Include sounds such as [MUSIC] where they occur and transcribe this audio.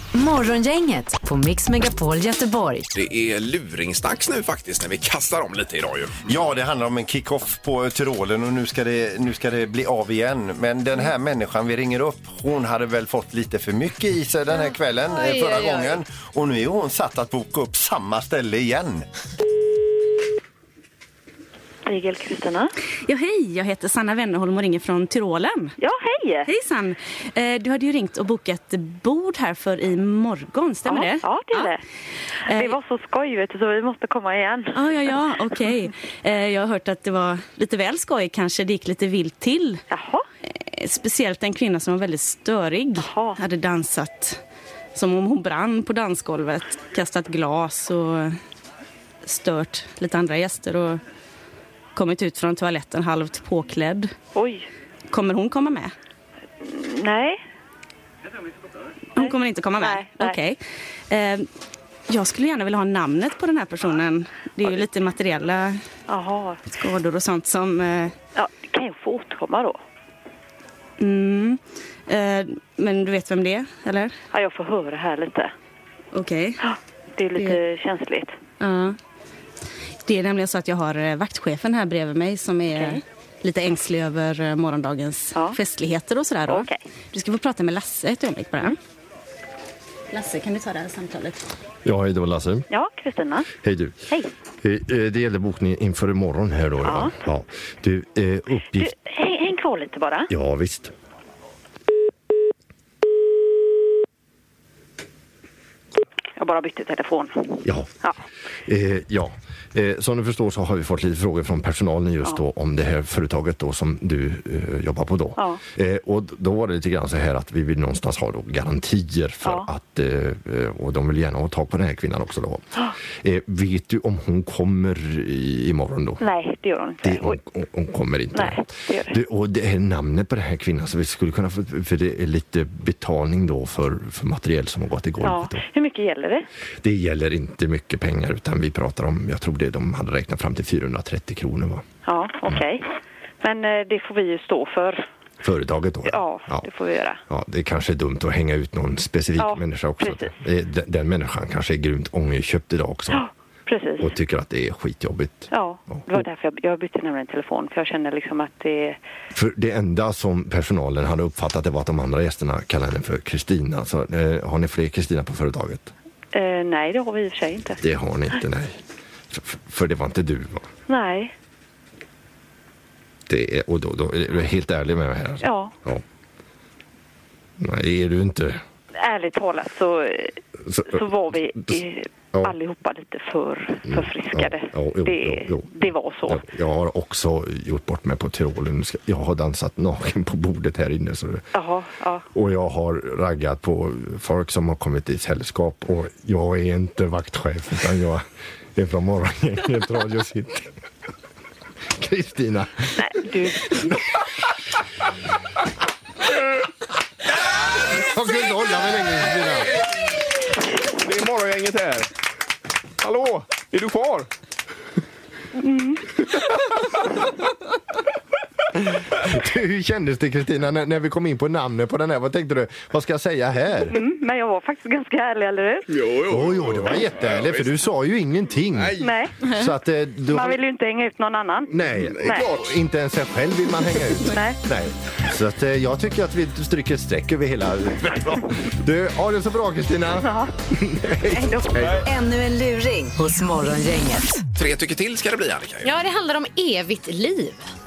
Morgongänget på Mix Megapol Göteborg. Det är luringsdags nu faktiskt när vi kastar om lite idag ju. Ja, det handlar om en kick-off på Tyrolen och nu ska, det, nu ska det bli av igen. Men den här människan vi ringer upp, hon hade väl fått lite för mycket i sig den här kvällen eh, Oj, förra oj, oj. gången. Och nu är hon satt att boka upp samma ställe igen. Igel Kristina. Ja, hej, jag heter Sanna Wennerholm och ringer från Tyrolen. Ja, hej! Hejsan! Eh, Du hade ju ringt och bokat bord här för imorgon, stämmer ja, det? Ja, det är det. Eh, Det var så skoj, vet du, så vi måste komma igen. Ja, ja, ja, [LAUGHS] okej. Eh, Jag har hört att det var lite väl skoj kanske, det gick lite vilt till. Jaha, Eh, Speciellt en kvinna som var väldigt störig, Jaha. hade dansat som om hon brann på dansgolvet, kastat glas och stört lite andra gäster och kommit ut från toaletten halvt påklädd. oj. Kommer hon komma med? Nej, Hon kommer inte komma med? Nej, nej. Okej. Eh, jag skulle gärna vilja ha namnet på den här personen. Det är ju lite materiella jaha. skador och sånt som... Eh, Ja, kan jag få återkomma då? mm, eh, men du vet vem det är, eller? Ja, jag får höra här lite. Okej. Ja, Det är lite känsligt. Ja. Det är nämligen så att jag har eh, vaktchefen här bredvid mig som är Okej. lite ängslig över eh, morgondagens Ja. festligheter och sådär. då. Okej. Mm. Du ska få prata med Lasse ett ögonblick bara. Lasse, kan du ta det här samtalet? Ja, hej då Lasse. Ja, Kristina. Hej du. Hej. Eh, eh, Det gäller bokningen inför imorgon här då. Ja. ja. Du, eh, Du, uppgift... häng, häng kvar lite bara. Ja, visst. Jag bara bytte telefon. Ja. Ja, Eh, ja. Eh, som du förstår så har vi fått lite frågor från personalen just då om det här företaget då som du eh, jobbar på då. Ja. Eh, och d- då var det lite grann så här att vi vill någonstans ha då garantier för Ja. att eh, eh, och de vill gärna ha tag på den här kvinnan också då. Eh, vet du om hon kommer i, imorgon då? nej, det gör hon inte. Det, hon, Oj. hon, hon kommer inte. Nej, det gör det. Du, och det är namnet på den här kvinnan, så vi skulle kunna få, för det är lite betalning då för, för material som har gått i golvet. Ja, då. hur mycket gäller det? Det gäller inte mycket pengar, utan vi pratar om, jag tror det de hade räknat fram till 430 kronor va? Ja, Mm. okej. Men eh, det får vi ju stå för. Företaget då? Ja, det får vi göra. Ja, det kanske är dumt att hänga ut någon specifik Ja, människa också. precis. Det- Den, den människan kanske är grymt ångerköpt idag också Ja, precis. och tycker att det är skitjobbigt. Ja, det var därför jag, jag bytte nämligen telefon. För jag kände liksom att det... För det enda som personalen hade uppfattat det var att de andra gästerna kallade henne för Kristina. Så eh, har ni fler Kristina på företaget? Eh, nej, det har vi i och för sig inte. Det har ni inte, nej. För, för- för det var inte du va? Nej, Det är, och då, då är du helt ärlig med mig här? alltså? Ja. ja. Nej, det är du inte. ärligt talat så, eh, Så- så var vi eh, Ja. Mm. allihopa lite för förfriskade. Ja, ja, jo, det, jo, jo. det var så. Jag, jag har också gjort bort mig på Tyrolen. Ska- Jag har dansat naken på bordet här inne. Så det, Jaha, ja. och jag har raggat på folk som har kommit i sällskap och jag är inte vaktchef utan jag är från morgongänget Radio City. [LAUGHS] Kristina. Nej, du, [LAUGHS] Jag kunde inte hålla mig längre Kristina. Det är morgongänget här. Hallå, är du kvar? [LAUGHS] Mm. Hur kändes det Kristina när, när vi kom in på namnet på den här? Vad tänkte du? Vad ska jag säga här? Mm, men jag var faktiskt ganska ärlig, eller hur? Jo, jo. Jo, jo, det var jättehärligt för du sa ju ingenting. Nej. Så att, eh, du... Man vill ju inte hänga ut någon annan. Mm, Nej, Nej. Och inte ens sig själv vill man hänga ut. Nej. Nej. Så att, eh, jag tycker att vi stryker ett streck [LAUGHS] över hela... Du, ha det så bra Kristina! [LAUGHS] Ja. Hej då. Ännu en luring hos Morgongänget. Tre tycker till ska det bli Annika. ju. Ja, det handlar om evigt liv.